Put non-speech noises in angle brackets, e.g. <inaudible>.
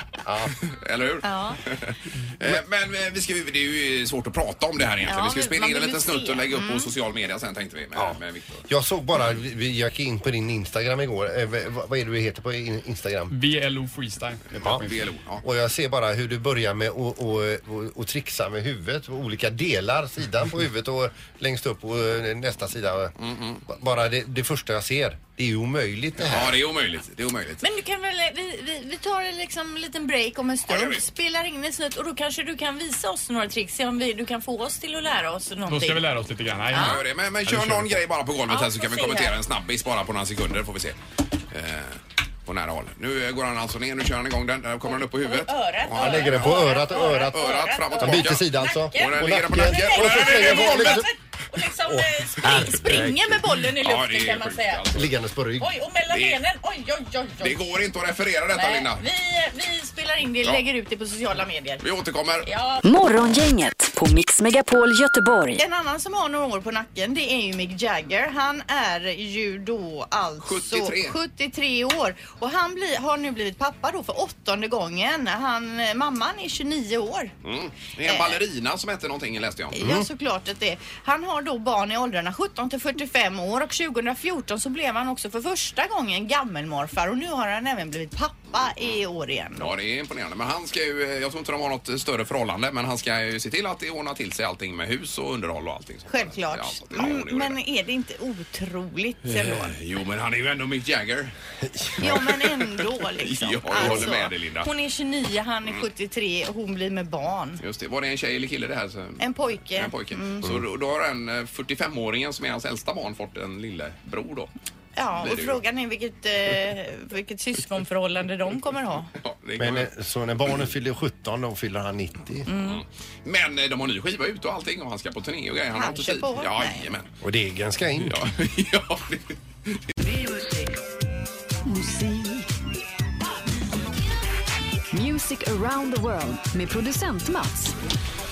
<laughs> Eller hur? Ja. <laughs> Eh, men eh, vi ska, ju- det är ju svårt att prata om det här egentligen. Ja, vi ska ju men spela man in en vill liten ju snutt se. och lägga upp på Mm. social media sen tänkte vi. Med, med Victor. Jag såg bara, vi vi gick in på din Instagram igår. Eh, v- vad är det du heter på in- Instagram? VLO Freestyle. Ja. Och jag ser bara hur du börjar med att och, och, och trixa med huvudet, på olika delar, sidan på huvudet och längst upp och eh, nästa sida. B- Bara det, det första jag ser, det är ju omöjligt det här. Ja, det är omöjligt. Det är omöjligt. Men du kan väl, vi, vi, vi tar en liksom liten break om en Ja, gör stund, vi. spelar in en snutt och då kanske du kan visa oss några tricks, se om vi, du kan få oss till att lära oss någonting. Då ska vi lära oss lite grann. Nej, Ja, gör det. Men, men Ja, kör då kör någon vi. grej bara på golvet Ja, här så kan vi får se kommentera här. en snabbis bara på några sekunder får vi se. Eh, på nära håll. Nu eh, går han alltså ner, nu kör han igång den. Där kommer den upp på huvudet. Örat, Han lägger den på örat och örat. Örat fram och Han tillbaka. byter sida alltså. Och den Och ligger den på nacken. nacken. Och så slänger Nej, nej, nej, bollen. nej. Och liksom Åh, eh, spring, springer med bollen i Ja, luften det är kan man sjukt, säga. alltså. Liggandes på rygg. Oj, och mellan Det- benen. Oj, oj, oj, oj. Det går inte att referera detta, Nej, Linda. Vi, vi spelar in det, Ja. lägger ut det på sociala medier. Vi återkommer. Ja. Morgongänget på Mix Megapol Göteborg. En annan som har några år på nacken det är ju Mick Jagger. Han är ju då alltså 73. 73 år och han blir, har nu blivit pappa då för åttonde gången. Han, eh, mamman är 29 år. Mm. Det är en Eh. ballerina som hette någonting läste jag. Ja, såklart att det är. Han har då barn i åldrarna 17 till 45 år och 2014 så blev han också för första gången gammelmorfar och nu har han även blivit pappa i år igen. Ja, det är imponerande. Men han ska ju, eh, jag tror inte de har något större förhållande, men han ska ju se till att det ordnar till sig allting med hus och underhåll och allting. sånt. Självklart. Ja, så det är Mm, ordning och men är det inte otroligt ändå? Eh, Jo, men han är ju ändå Mick Jagger. Ja, men ändå liksom. <laughs> Ja, jag håller med dig, Linda. Mm. Hon är 29, han är 73 och hon blir med barn. Just det. Var det en tjej eller kille det här? Så... En pojke. Mm. En pojke. Så Mm. då, då har den eh, 45-åringen som är hans äldsta barn fått en lillebror då. Ja, blir och det ju. frågan är vilket, eh, vilket syskonförhållande de kommer ha. Men eh, så när barnen fyller 17, då fyller han 90. Mm. Men eh, de har ny skiva ute och allting och han ska på turné och grejer. Han har Han inte kör tid. på. Ja, Nej. jajamän. Och degen ska in. <laughs> Music around the world med producent Mats.